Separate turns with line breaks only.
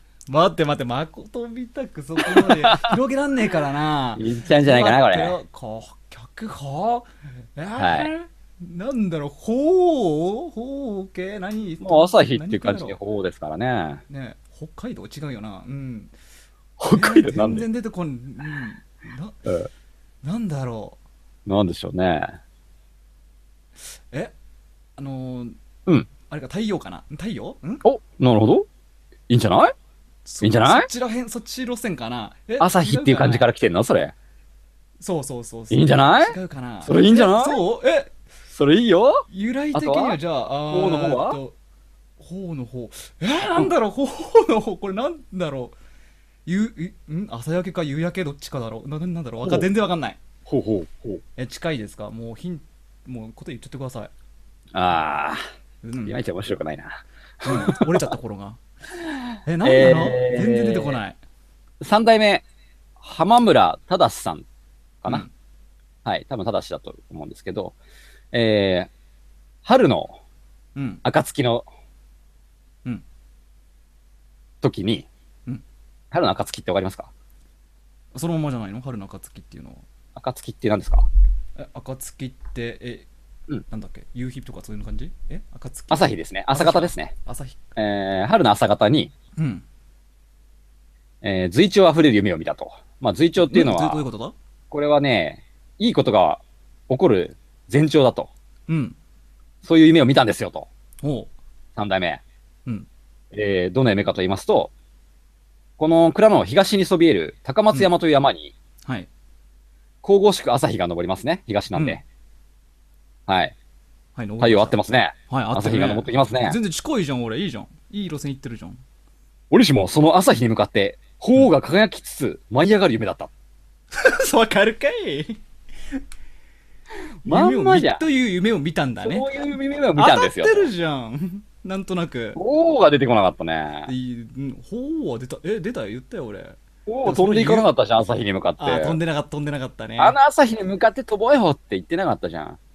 待って待って、誠みたくそこまで 広げらんねえからな。
言っちゃうんじゃないかな、これ。
れ。こう、脚本えー
はい
なんだろう、ほう、ほうけ、何
もう朝日っていう感じで
何系だろ
法ですからね。
うね北海道違うよな。うん。
北海道なん
えー全
で、
然出てこ ん。うん。な、
うん
なんだろ
なんでしょうね。
う。えあのー、
うん。
あれか、太陽かな太陽ん
お、なるほど。いいんじゃない
そ
いいんじゃない
そっちらへん、そっち路線かな。え。
朝日っていう感じからら来てんのそれ。
そうそうそうそう。
いいんじゃない
違うかな。
それいいんじゃない
えそうえ
それいいよ
由来的に
あとは
はじゃあ、あー
頬の方は
えっと頬の方。えー、なんだろう、頬の方、これなんだろう。ゆゆん朝焼けか夕焼けどっちかだろう。なななんだろう、わか
ほう
全然わかんない。
ほうほうほう。
え、近いですかもうヒンもう答え言っちゃってください。
ああ、
うん、
いまいち面白くないな。
うん折れちゃっ た頃が。え、なんだろう、
えー
全然出てこない。
三代目、浜村忠さんかな、
うん
はい、多分忠だと思うんですけど、えー、春の
うん。
暁の、
うん
時に、
うん
春の暁ってわかりますか
そのままじゃないの春の暁っていうのは。
暁って何ですか
え、暁って、え、
うん
なんだっけ夕日とかそういう感じえ暁
朝日ですね。朝方ですね。
朝日。
えー、春の朝方に、
うん。
えー、随調溢れる夢を見たと。まあ、随調っていうの
んどどうい
は
う、ことだ
これはね、いいことが起こる前兆だと。
うん。
そういう夢を見たんですよと。
おう。
三代目。
うん
えーどの夢かと言いますと、この蔵の東にそびえる高松山という山に、
はい。
神々しく朝日が昇りますね。東なんで。はい。
はい、
太陽合ってますね。
す。はい、合って
朝
る
日
ね
が昇ってきますね。
全然近いじゃん、俺。いいじゃん。いい路線行ってる じゃん。
折しもその朝日に向かって、鳳凰が輝きつつ舞い上がる夢だった。
わかるかい
まんまじゃん
夢を見という夢を見たんだね。
そういう夢を見たんですよ
当。たってるじゃん。なんと なく。
鳳凰が出てこなかったね。
いいうんほうは出た。え、出たよ言ったよ、俺。
鳳凰飛んでいかなかったじゃん、朝日に向かって。
あー、飛んでなかった、飛んでなかったね。
あの朝日に向かって飛ぼうよって言ってなかったじゃん。